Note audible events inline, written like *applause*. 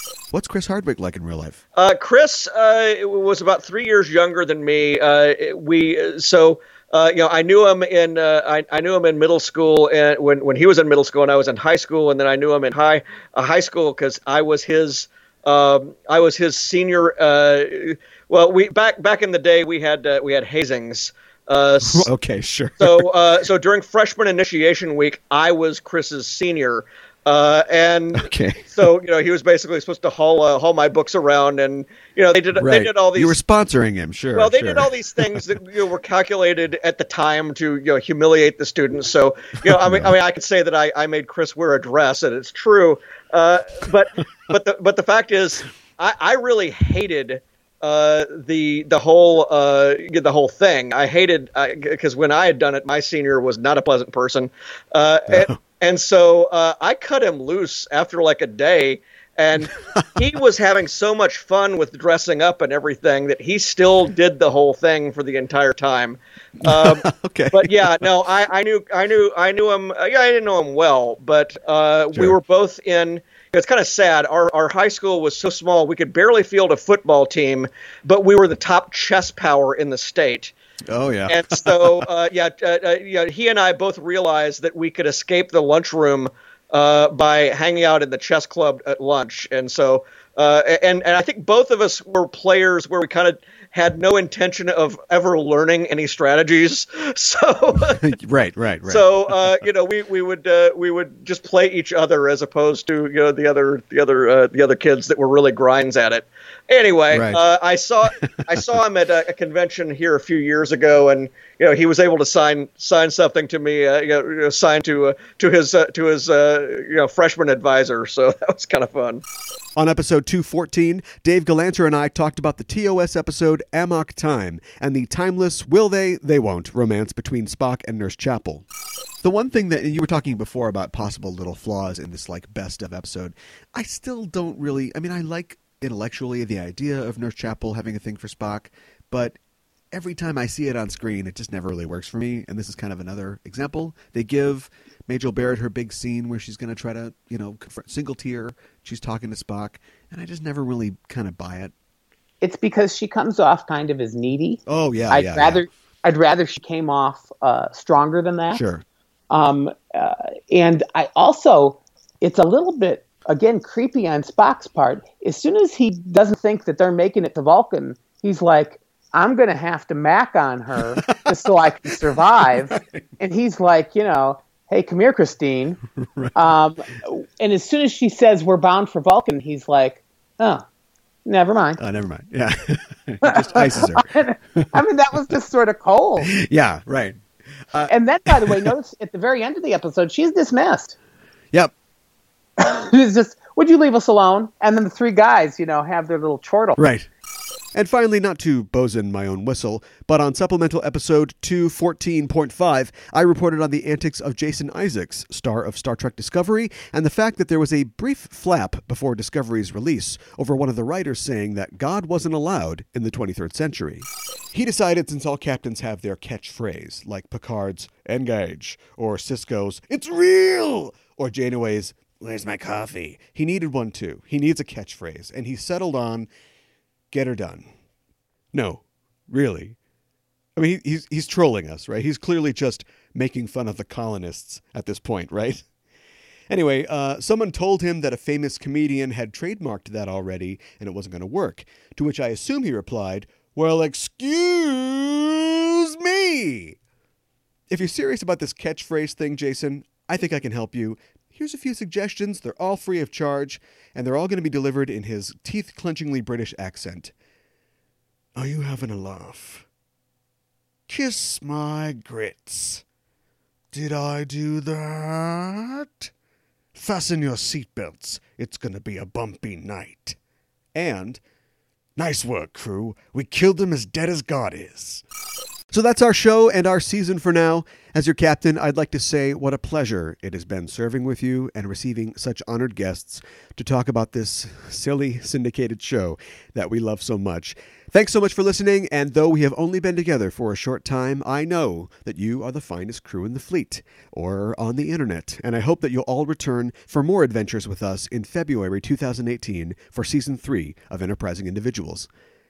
What's Chris Hardwick like in real life? Uh, Chris uh, was about three years younger than me. Uh, we so uh, you know I knew him in uh, I, I knew him in middle school and when when he was in middle school and I was in high school and then I knew him in high uh, high school because I was his um, I was his senior. Uh, well, we back back in the day we had uh, we had hazings. Uh, *laughs* okay, sure. so uh, so during freshman initiation week, I was Chris's senior. Uh, and *laughs* Okay. so you know he was basically supposed to haul uh, haul my books around, and you know they did right. they did all these. You were sponsoring him, sure. well, they sure. did all these things that you know, were calculated at the time to you know humiliate the students. So you know, I mean, I mean, I could say that I, I made Chris wear a dress, and it's true. Uh, but but the but the fact is, I, I really hated uh, the the whole uh, the whole thing. I hated because when I had done it, my senior was not a pleasant person, uh, and, and so uh, I cut him loose after like a day. And *laughs* he was having so much fun with dressing up and everything that he still did the whole thing for the entire time. *laughs* Um, okay. But yeah, no, I, I knew, I knew, I knew him. Uh, yeah, I didn't know him well, but uh, we were both in. It's kind of sad. Our our high school was so small we could barely field a football team, but we were the top chess power in the state. Oh yeah. And so, uh, yeah, uh, uh, yeah, he and I both realized that we could escape the lunchroom uh, by hanging out in the chess club at lunch. And so, uh, and and I think both of us were players where we kind of had no intention of ever learning any strategies. *laughs* So, *laughs* right, right, right. so uh, you know, we we would uh, we would just play each other as opposed to you know the other the other uh, the other kids that were really grinds at it. Anyway, Right. uh, I saw I saw him at a, a convention here a few years ago, and you know he was able to sign sign something to me, uh, you know, you know, sign to uh, to his uh, to his uh, you know freshman advisor. So *laughs* that was kind of fun. On episode 214, Dave Galanter and I talked about the TOS episode Amok Time and the timeless will they, they won't romance between Spock and Nurse Chapel. The one thing that you were talking before about possible little flaws in this like best of episode, I still don't really I mean I like intellectually the idea of Nurse Chapel having a thing for Spock, but every time I see it on screen, it just never really works for me. And this is kind of another example. They give Majel Barrett her big scene where she's going to try to, you know, confront single tier. She's talking to Spock, and I just never really kind of buy it. It's because she comes off kind of as needy. Oh yeah, I'd yeah, rather I'd rather she came off uh, stronger than that. sure. Um, uh, and I also, it's a little bit again creepy on Spock's part. As soon as he doesn't think that they're making it to Vulcan, he's like, "I'm going to have to mac on her *laughs* just so I can survive." And he's like, you know, "Hey, come here, Christine." *laughs* Um, and as soon as she says we're bound for Vulcan, he's like, "Oh, never mind." Oh, never mind. Yeah, *laughs* just ices her. I mean, that was just sort of cold. Yeah, right. and then, by the way, notice at the very end of the episode, she's dismissed. Yep. it's just, would you leave us alone? And then the three guys, you know, have their little chortle. Right. And finally, not to bosun my own whistle, but on supplemental episode 214.5, I reported on the antics of Jason Isaacs, star of Star Trek Discovery, and the fact that there was a brief flap before Discovery's release over one of the writers saying that God wasn't allowed in the 23rd century. He decided since all captains have their catchphrase, like Picard's engage, or Sisko's it's real, or Janeway's where's my coffee, he needed one too. He needs a catchphrase, and he settled on get her done. No, really. I mean, he's he's trolling us, right? He's clearly just making fun of the colonists at this point, right? Anyway, uh, someone told him that a famous comedian had trademarked that already and it wasn't going to work. To which I assume he replied, Well, excuse me. If you're serious about this catchphrase thing, Jason, I think I can help you. Here's a few suggestions. They're all free of charge, and they're all going to be delivered in his teeth clenchingly British accent. Are you having a laugh? Kiss my grits. Did I do that? Fasten your seatbelts. It's going to be a bumpy night. And, nice work, crew. We killed them as dead as God is. So that's our show and our season for now. As your captain, I'd like to say what a pleasure it has been serving with you and receiving such honored guests to talk about this silly syndicated show that we love so much. Thanks so much for listening, and though we have only been together for a short time, I know that you are the finest crew in the fleet or on the internet, and I hope that you'll all return for more adventures with us in February 2018 for season 3 of Enterprising Individuals.